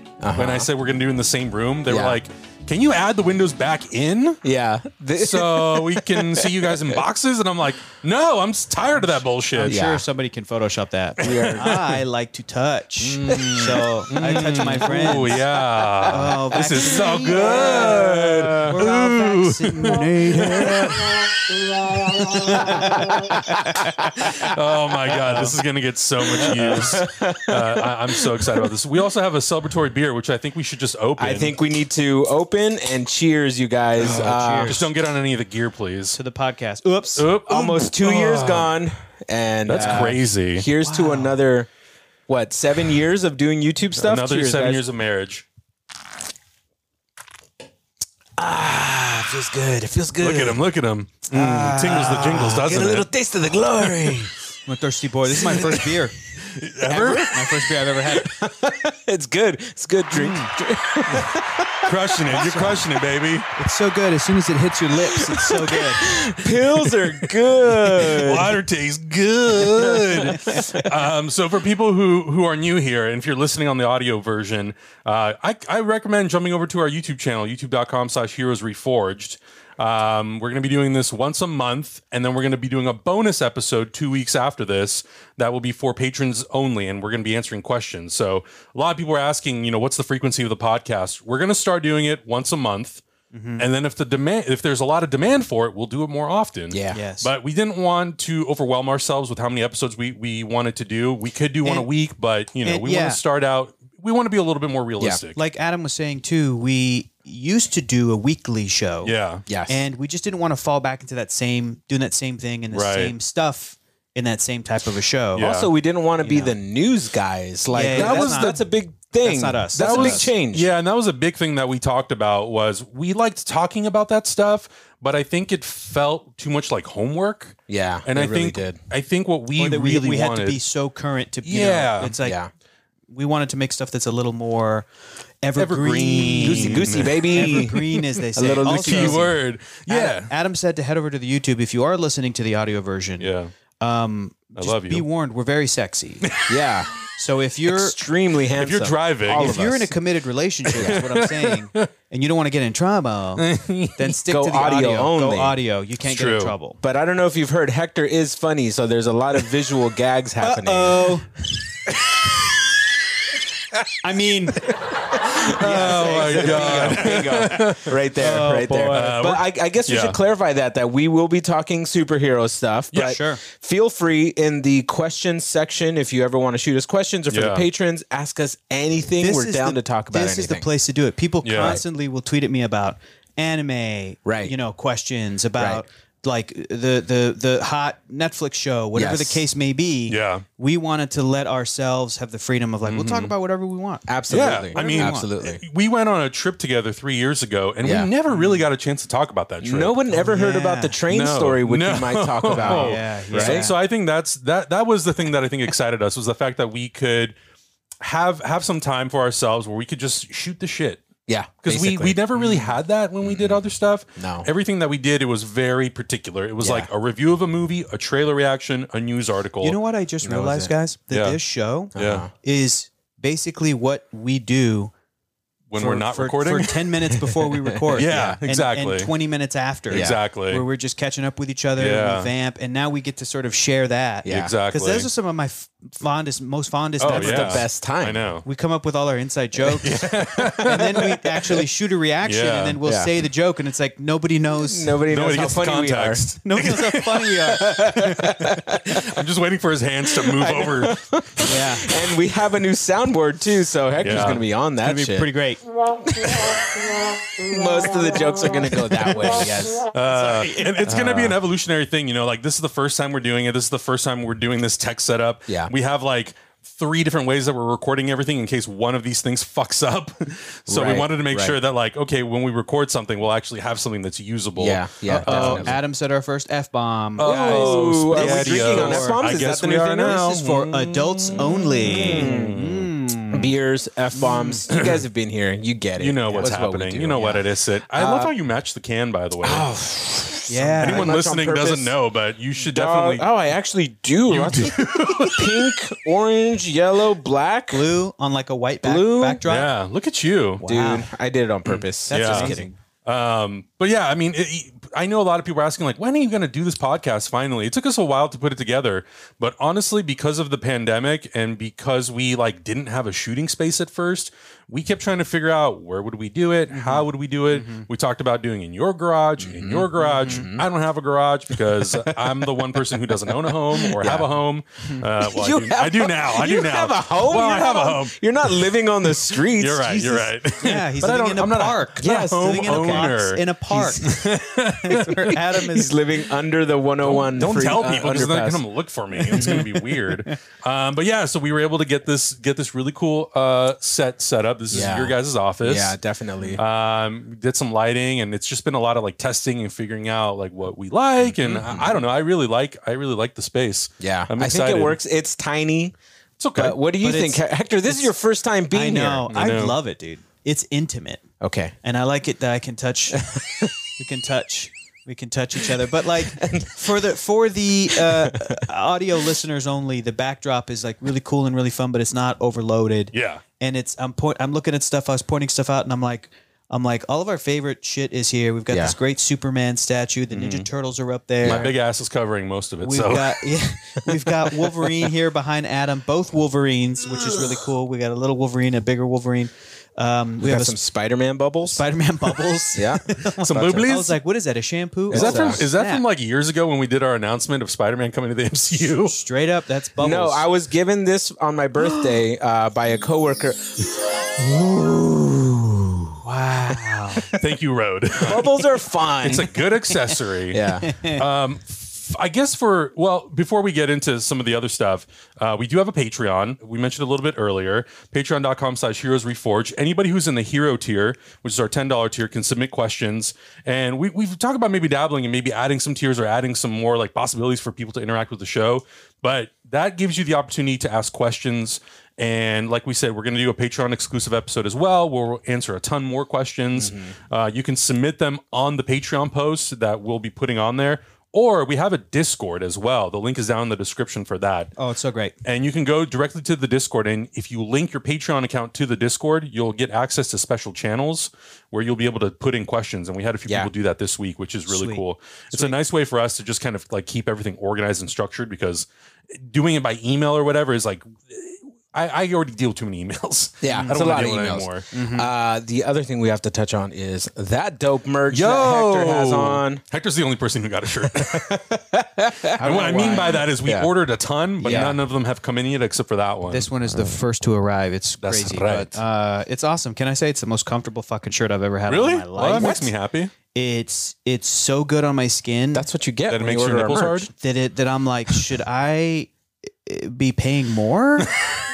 when I said we're going to do it in the same room, they were Uh-huh. Yeah. like, can you add the windows back in? Yeah. Th- so we can see you guys in boxes. And I'm like, no, I'm s- tired of that bullshit. I'm Yeah. sure somebody can Photoshop that. Mm. are- I like to touch, so I touch my friends. Oh yeah, Oh, this is so vaccinated. good. We're all vaccinated. Oh my god, this is gonna get so much use. Uh, I, I'm so excited about this. We also have a celebratory beer, which I think we should just open. I think we need to open and cheers, you guys. Oh, uh, just don't get on any of the gear, please. to the podcast. Oops. Oop. Almost two Oh, years gone, and That's uh, crazy. Here's to another what seven years of doing YouTube stuff. Another Cheers, seven guys. years of marriage. Ah, it feels good. It feels good. Look at him. Look at him. Mm, Ah. tingles the jingles, doesn't it? taste of the glory. I'm a thirsty boy. This is my first beer. Ever My first beer I've ever had. it's good. It's good drink. crushing it. You're crushing it, baby. It's so good. As soon as it hits your lips, it's so good. Pills are good. Water tastes good. um, so for people who who are new here, and if you're listening on the audio version, uh, I, I recommend jumping over to our YouTube channel, youtube.com slash heroes reforged. Um, we're going to be doing this once a month, and then we're going to be doing a bonus episode two weeks after this that will be for patrons only, and we're going to be answering questions. So a lot of people are asking, you know, what's the frequency of the podcast? We're going to start doing it once a month. Mm-hmm. And then if the demand if there's a lot of demand for it, we'll do it more often. Yeah. Yes. But Uh, we didn't want to overwhelm ourselves with how many episodes we we wanted to do. We could do one a And- week, but you know, and we yeah. want to start out we want to be a little bit more realistic. like Adam was saying too, we used to do a weekly show. yeah. Yes. And we just didn't want to fall back into that same doing that same thing and the Right. same stuff in that same type of a show. Yeah. also, we didn't want to be You know. the news guys. Like Yeah, yeah, that that's was not- the, that's a big thing. that's not us. That's, That a big was- change. Yeah, and that was a big thing that we talked about was we liked talking about that stuff, but I think it felt too much like homework. Yeah. And it I really think did. I think what we Or that really we, we had wanted to be so current to you Yeah. know, it's like yeah. we wanted to make stuff that's a little more Evergreen. evergreen, Goosey goosey baby. evergreen as they say. little the loosey-goosey. key Also- word. Adam, Yeah. Adam said to head over to the YouTube if you are listening to the audio version. yeah. Um, I just love you. Be warned, we're very sexy. Yeah. So if you're Extremely handsome. If you're driving, All if of you're us. in a committed relationship, is what I'm saying, and you don't want to get in trouble, then stick Go to the audio audio. only. Go audio. You can't It's get true. in trouble. But I don't know if you've heard Hector is funny, so there's a lot of visual gags happening. Oh. I mean, Oh my god. Bingo. Right there, Oh, right there. boy. Uh, but I, I guess we yeah. should clarify that that we will be talking superhero stuff. Yeah, but sure. Feel free in the questions section if you ever want to shoot us questions or for Yeah. the patrons, ask us anything. this We're is down to the- talk about This anything. is the place to do it. People Yeah. constantly will tweet at me about anime, Right. You know, questions Right. about like the the the hot Netflix show, whatever Yes. the case may be. Yeah. Mm-hmm. we wanted to let ourselves have the freedom of like we'll talk about whatever we want. Absolutely. I mean, absolutely. We went on a trip together three years ago, and Yeah. we never really got a chance to talk about that trip. No one ever heard yeah. about the train No. story, which No. we might talk about. Yeah, yeah. Right? So, so I think that's that. That was the thing that I think excited us was the fact that we could have have some time for ourselves where we could just shoot the shit yeah. because we basically. Mm. we never really had that when we did other stuff. No. everything that we did it was very particular. It was Yeah. like a review of a movie, a trailer reaction, a news article. You know what I just was realized, it. guys? That Yeah. this show Yeah, is basically what we do when for- we're not for- recording. for 10 minutes before we record. Yeah, And- And, exactly. 20 minutes after. Exactly. Where we're just catching up with each other and Yeah. we vamp. And now we get to sort of share that. Yeah. Exactly. Because those are some of my f- fondest, most fondest Oh, memories. yeah. the best time. I know. We come up with all our inside jokes, and then we actually shoot a reaction, Yeah. and then we'll Yeah. say the joke, and it's like nobody knows, Nobody, Nobody gets knows how the funny context. nobody knows how funny we are. I'm just waiting for his hands to move over. Yeah, we are. And we have a new soundboard too, so Hector's Yeah. going to be on that that'd be shit. pretty great. Most of the jokes are going to go that way, yes. Uh, and it's going to be an evolutionary thing, you know. Like this is the first time we're doing it. This is the first time we're doing this tech setup. Yeah. we have like three different ways that we're recording everything in case one of these things fucks up. so we Right, wanted to make right. sure that like, okay, when we record something, we'll actually have something that's usable. Yeah, yeah, Uh-oh. definitely. Uh, Adam said our first f bomb. Oh, Guys, are we drinking spaghettios. on F-bombs? I Is that guess the we new are thing now? Mm. now. This is for adults only. Beers, f bombs. you guys have been here. You get it. You know Yeah, Uh, what's that's happening. what we do. you know what it is. Sid. I love how you match the can, by the way. Yeah. Anyone much on listening doesn't purpose. know, but you should Uh, definitely. oh, I actually do. Lots of pink, orange, yellow, black. blue on like a white back- Blue? backdrop. yeah, look at you. Dude, Wow. I did it on purpose. That's Yeah. amazing. kidding. Um, but yeah, I mean, it, e, I know a lot of people are asking, like, when are you going to do this podcast finally? It took us a while to put it together, but honestly, because of the pandemic and because we like didn't have a shooting space at first, we kept trying to figure out where would we do it, how would we do it. We talked about doing in your garage, in your garage. I don't have a garage because I'm the one person who doesn't own a home or have a home. Uh, well, I, do, I do now. I do you now. have a home. Well, You I have a home. You're not living on the streets. You're right. You're right. Yeah, he's But I living don't- in a I'm not a- park. I'm not a Yes, living in a homeowner. box in a park. That's where Adam He's is. living under the 101. Don't free, tell uh, people because they're not underpass. going to look for me. It's going to be weird. Um, but yeah, so we were able to get this get this really cool uh, set set up. This Yeah. is your guys' office. Yeah, definitely. Um, did some lighting, and it's just been a lot of like testing and figuring out like what we like. And I, I don't know. I really like I really like the space. Mm-hmm. yeah, I'm I think excited. it works. It's tiny. It's okay. But what do you But think, it's- Hector? This is your first time being I know. here. I I, know. love it, dude. It's intimate, Okay. and I like it that I can touch. we can touch. We can touch each other, but like for the for the uh, audio listeners only, the backdrop is like really cool and really fun, but it's not overloaded. yeah. and it's I'm point I'm looking at stuff. I was pointing stuff out, and I'm like, I'm like, all of our favorite shit is here. We've got Yeah. this great Superman statue. The Ninja Turtles are up there. Mm-hmm. My big ass is covering most of it. We've so got yeah, we've got Wolverine here behind Adam. Both Wolverines, which is really cool. We got a little Wolverine, a bigger Wolverine. Um, we, have Got a some Spider-Man bubbles. Spider-Man bubbles. yeah. some I booblies. was like, what is that? A shampoo? is that It's from a is that from snap. like years ago when we did our announcement of Spider Man coming to the MCU? straight up? That's bubbles. No, I was given this on my birthday uh, by a coworker. wow. Thank you, Road. Bubbles are fun. it's a good accessory. yeah. I guess for well, before we get into some of the other stuff, uh, we do have a Patreon. We mentioned a little bit earlier. Patreon.com slash heroes reforged. Anybody who's in the hero tier, which is our ten dollar tier, can submit questions. And we we've talked about maybe dabbling and maybe adding some tiers or adding some more like possibilities for people to interact with the show. But that gives you the opportunity to ask questions. And like we said, we're going to do a Patreon exclusive episode as well. where We'll answer a ton more questions. Uh, you can submit them on the Patreon post that we'll be putting on there or we have a Discord as well. The link is down in the description for that. Oh, it's so great. And you can go directly to the Discord. And if you link your Patreon account to the Discord, you'll get access to special channels where you'll be able to put in questions. And we had a few Yeah. people do that this week, which is really Sweet. cool. It's a nice way for us to just kind of like keep everything organized and structured because doing it by email or whatever is like, I, I already deal with too many emails. Yeah, I it's don't a want lot to of deal with it emails. anymore. Uh, the other thing we have to touch on is that dope merch Yo! that Hector has on. Hector's the only person who got a shirt. and what I mean by that is we Yeah. ordered a ton, but Yeah. none of them have come in yet except for that one. This one is the Uh, first to arrive. It's That's crazy, right. but uh, it's awesome. Can I say it's the most comfortable fucking shirt I've ever had really? in my Well, life? that makes me happy. It's it's so good on my skin That's what you get. That when makes you your order our nipples merch. hard. that it that I'm like, should I uh, be paying more?